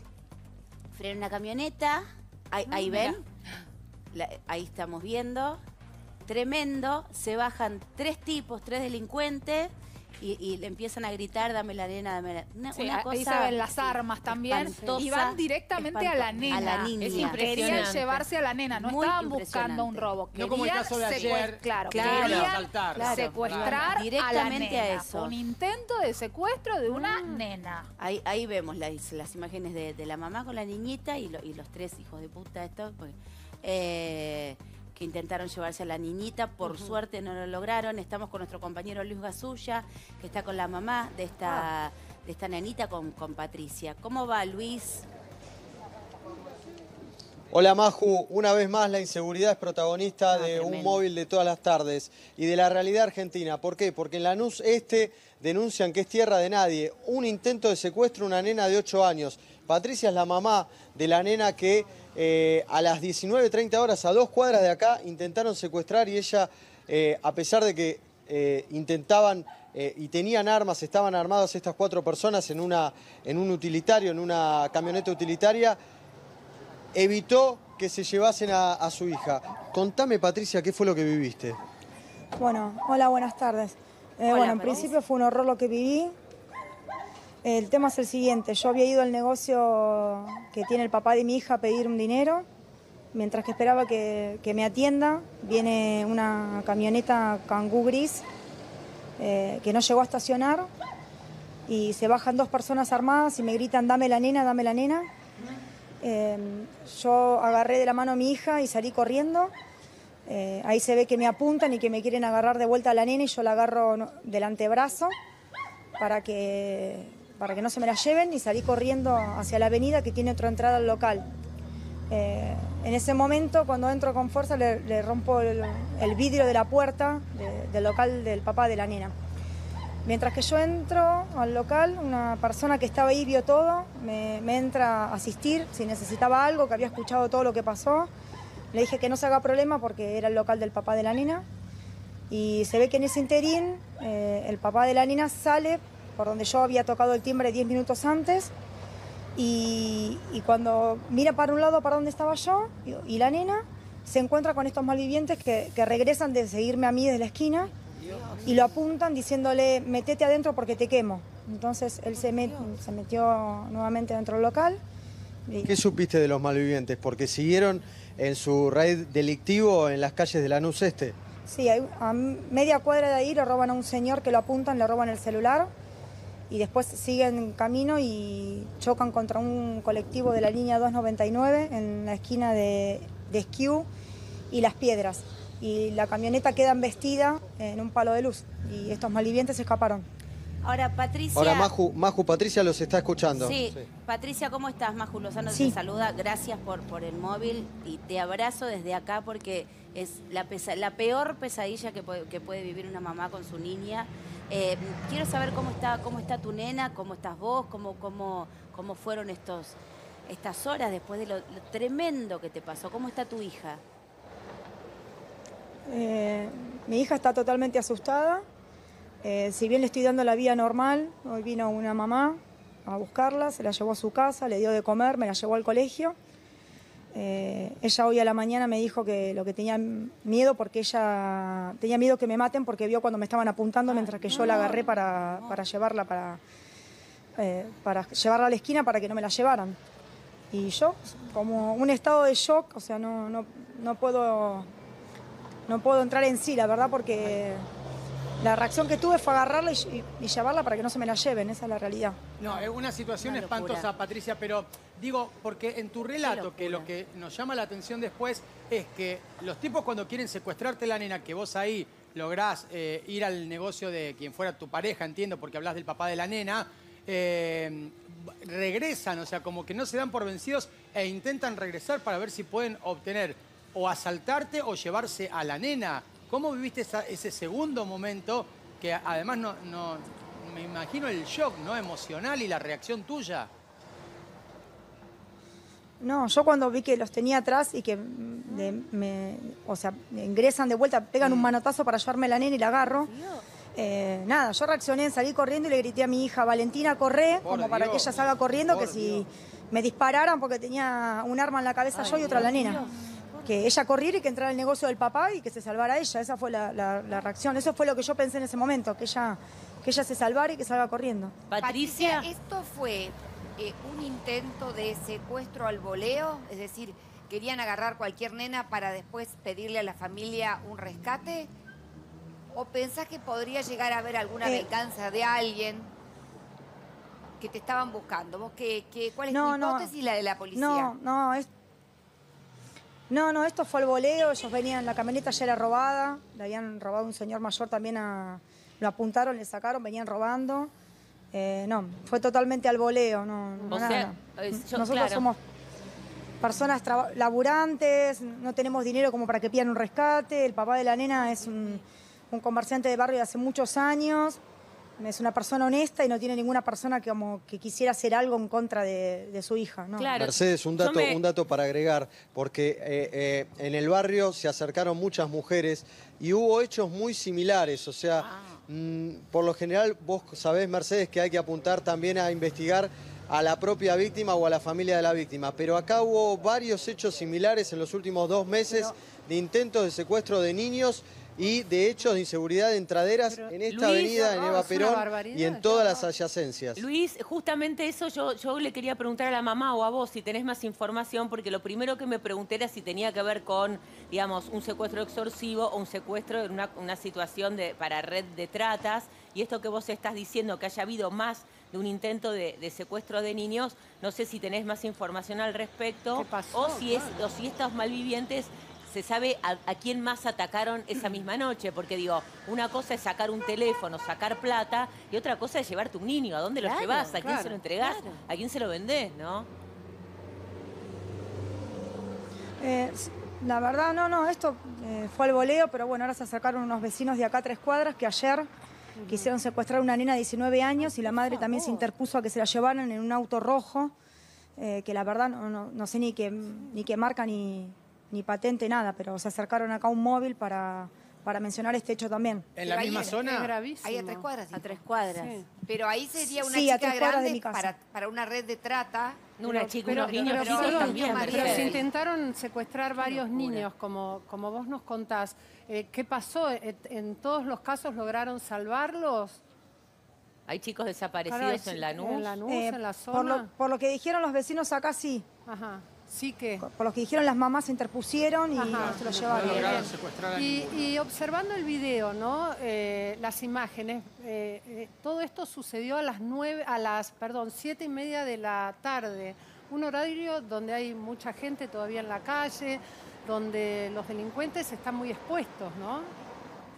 frena una camioneta. Ahí, Ah, ahí ven. La- ahí estamos viendo. Tremendo. Se bajan tres tipos, tres delincuentes. Y, y le empiezan a gritar, dame la nena, dame la... Una, Sí, una ahí se cosa ven las armas también y van directamente a la nena. A la niña. Es Querían impresionante. llevarse a la nena, no Muy estaban buscando un robo. No como el querían caso de ayer, Claro, Claro. querían asaltar. Claro, secuestrar claro. a Directamente la a nena. eso. Un intento de secuestro de una Mm. nena. Ahí, ahí vemos las, las imágenes de, de la mamá con la niñita y, lo- y los tres hijos de puta estos pues, eh, que intentaron llevarse a la niñita. Por suerte no lo lograron. Estamos con nuestro compañero Luis Gasulla, que está con la mamá de esta, de esta nenita, con, con Patricia. ¿Cómo va, Luis? Hola Maju, una vez más la inseguridad es protagonista Ah, de un móvil de todas las tardes y de la realidad argentina. ¿Por qué? Porque en Lanús Este denuncian que es tierra de nadie. Un intento de secuestro a una nena de 8 años. Patricia es la mamá de la nena que eh, a las 19.30 horas, a dos cuadras de acá, intentaron secuestrar y ella, eh, a pesar de que eh, intentaban eh, y tenían armas, estaban armadas estas cuatro personas en, una, en un utilitario, en una camioneta utilitaria, evitó que se llevasen a, a su hija. Contame, Patricia, ¿qué fue lo que viviste? Bueno, hola, buenas tardes. Eh, Hola, bueno, en principio fue un horror lo que viví. El tema es el siguiente, yo había ido al negocio que tiene el papá de mi hija a pedir un dinero. Mientras que esperaba que, me atienda, viene una camioneta Kangoo gris eh, que no llegó a estacionar y se bajan dos personas armadas y me gritan, dame la nena, dame la nena. Eh, yo agarré de la mano a mi hija y salí corriendo. Eh, ahí se ve que me apuntan y que me quieren agarrar de vuelta a la nena y yo la agarro del antebrazo para que, para que no se me la lleven y salí corriendo hacia la avenida que tiene otra entrada al local. Eh, en ese momento, cuando entro con fuerza, le, rompo el, vidrio de la puerta de- del local del papá de la nena. Mientras que yo entro al local, una persona que estaba ahí vio todo, me, me entra a asistir si necesitaba algo, que había escuchado todo lo que pasó. Le dije que no se haga problema porque era el local del papá de la nena. Y se ve que en ese interín eh, el papá de la nena sale por donde yo había tocado el timbre 10 minutos antes. Y, y cuando mira para un lado para donde estaba yo y, la nena, se encuentra con estos malvivientes que, que regresan de seguirme a mí desde la esquina y lo apuntan diciéndole, metete adentro porque te quemo. Entonces él se, met- se metió nuevamente dentro del local. y- ¿Qué supiste de los malvivientes? Porque siguieron en su raid delictivo en las calles de Lanús Este. Sí, a media cuadra de ahí lo roban a un señor que lo apuntan, le roban el celular y después siguen camino y chocan contra un colectivo de la línea 299 en la esquina de, de Esquiú y Las Piedras. Y la camioneta queda embestida en un palo de luz y estos malvivientes escaparon. Ahora, Patricia... Ahora Maju, Maju, Patricia los está escuchando. Sí. Patricia, ¿cómo estás? Maju Lozano Sí. te saluda. Gracias por, por el móvil y te abrazo desde acá porque es la, pesa- la peor pesadilla que puede, que puede vivir una mamá con su niña. Eh, quiero saber cómo está, cómo está tu nena, cómo estás vos, cómo, cómo, cómo fueron estos, estas horas después de lo, tremendo que te pasó. ¿Cómo está tu hija? Eh, mi hija está totalmente asustada. Eh, si bien le estoy dando la vía normal, hoy vino una mamá a buscarla, se la llevó a su casa, le dio de comer, me la llevó al colegio. Eh, ella hoy a la mañana me dijo que lo que tenía miedo, porque ella tenía miedo que me maten porque vio cuando me estaban apuntando mientras que yo la agarré para, para llevarla para, eh, para llevarla a la esquina para que no me la llevaran. Y yo, como un estado de shock, o sea, no, no, no puedo no puedo entrar en sí, la verdad, porque la reacción que tuve fue agarrarla y, y- y llevarla para que no se me la lleven, esa es la realidad. No, es una situación Una espantosa, Patricia, pero digo, porque en tu relato, que lo que nos llama la atención después es que los tipos cuando quieren secuestrarte la nena, que vos ahí lográs eh, ir al negocio de quien fuera tu pareja, entiendo, porque hablas del papá de la nena, eh, regresan, o sea, como que no se dan por vencidos e intentan regresar para ver si pueden obtener o asaltarte o llevarse a la nena. ¿Cómo viviste esa- ese segundo momento que además no, no- me imagino el shock ¿no? emocional y la reacción tuya? No, yo cuando vi que los tenía atrás y que mm, de- me, o sea, ingresan de vuelta, pegan Mm. un manotazo para llevarme la nena y la agarro. eh, nada, yo reaccioné, salí corriendo y le grité a mi hija, Valentina, corre, Por como para que ella salga corriendo, que si Dios. me dispararan porque tenía un arma en la cabeza yo y otra la nena. Que ella corriera y que entrara al negocio del papá y que se salvara ella. Esa fue la, la- la reacción. Eso fue lo que yo pensé en ese momento, que ella, que ella se salvara y que salga corriendo. Patricia, ¿esto fue eh, un intento de secuestro al voleo? Es decir, ¿querían agarrar cualquier nena para después pedirle a la familia un rescate? ¿O pensás que podría llegar a haber alguna Eh, venganza de alguien que te estaban buscando? ¿Vos qué, qué- ¿Cuál es No, tu no. hipótesis y la de la policía? No, no, es... No, no, esto fue el voleo, ellos venían, la camioneta ya era robada, le habían robado un señor mayor también, a, lo apuntaron, le sacaron, venían robando. Eh, no, fue totalmente al voleo, no, no O nada. sea, es- yo- Nosotros claro. somos personas laburantes, no tenemos dinero como para que pidan un rescate, el papá de la nena es un, un comerciante de barrio de hace muchos años, es una persona honesta y no tiene ninguna persona que, como, que quisiera hacer algo en contra de, de su hija. ¿no? Claro. Mercedes, un dato, me- un dato para agregar, porque eh, eh, en el barrio se acercaron muchas mujeres y hubo hechos muy similares, o sea, Ah. mm, por lo general vos sabés, Mercedes, que hay que apuntar también a investigar a la propia víctima o a la familia de la víctima, pero acá hubo varios hechos similares en los últimos dos meses de intentos de secuestro de niños y de hechos de inseguridad en traderas en esta Luis, avenida, en no, Eva Perón y en todas no. las adyacencias. Luis, justamente eso yo, yo le quería preguntar a la mamá o a vos si tenés más información, porque lo primero que me pregunté era si tenía que ver con, digamos, un secuestro extorsivo o un secuestro en una, una situación de, para red de tratas. Y esto que vos estás diciendo, que haya habido más de un intento de, de secuestro de niños, no sé si tenés más información al respecto ¿Qué pasó? o si, es, o si estos malvivientes se sabe a, a quién más atacaron esa misma noche, porque digo, una cosa es sacar un teléfono, sacar plata, y otra cosa es llevarte un niño, ¿a dónde lo Claro, llevas? ¿A quién claro, se lo entregás? claro. ¿A quién se lo vendés, no? Eh, la verdad, no, no, esto eh, fue al voleo, pero bueno, ahora se acercaron unos vecinos de acá a tres cuadras que ayer quisieron secuestrar a una nena de 19 años y la madre también se interpuso a que se la llevaran en un auto rojo, eh, que la verdad no, no- no sé ni qué, ni qué marca ni, ni patente, nada, pero se acercaron acá a un móvil para, para mencionar este hecho también. ¿En la Pero ahí misma es- Es zona? gravísimo. Ahí a tres cuadras. A tres cuadras. Sí. Pero ahí sería una Sí, a chica tres cuadras de grande mi casa. para, para una red de trata. No, una chica, pero- unos niños pero- chicos pero- también. se intentaron secuestrar varios niños, como, como vos nos contás. Eh, ¿Qué pasó? Eh, ¿En todos los casos lograron salvarlos? Hay chicos desaparecidos Claro, en Lanús. En Lanús, Eh, en la por, lo, zona. por lo que dijeron los vecinos acá, sí. Ajá. Sí que. Por lo que dijeron las mamás se interpusieron y Ajá. se lo No llevaron. a Y, y observando el video, ¿no? Eh, las imágenes, eh, eh, todo esto sucedió a las nueve, a las, perdón, siete y media de la tarde. Un horario donde hay mucha gente todavía en la calle, donde los delincuentes están muy expuestos, ¿no?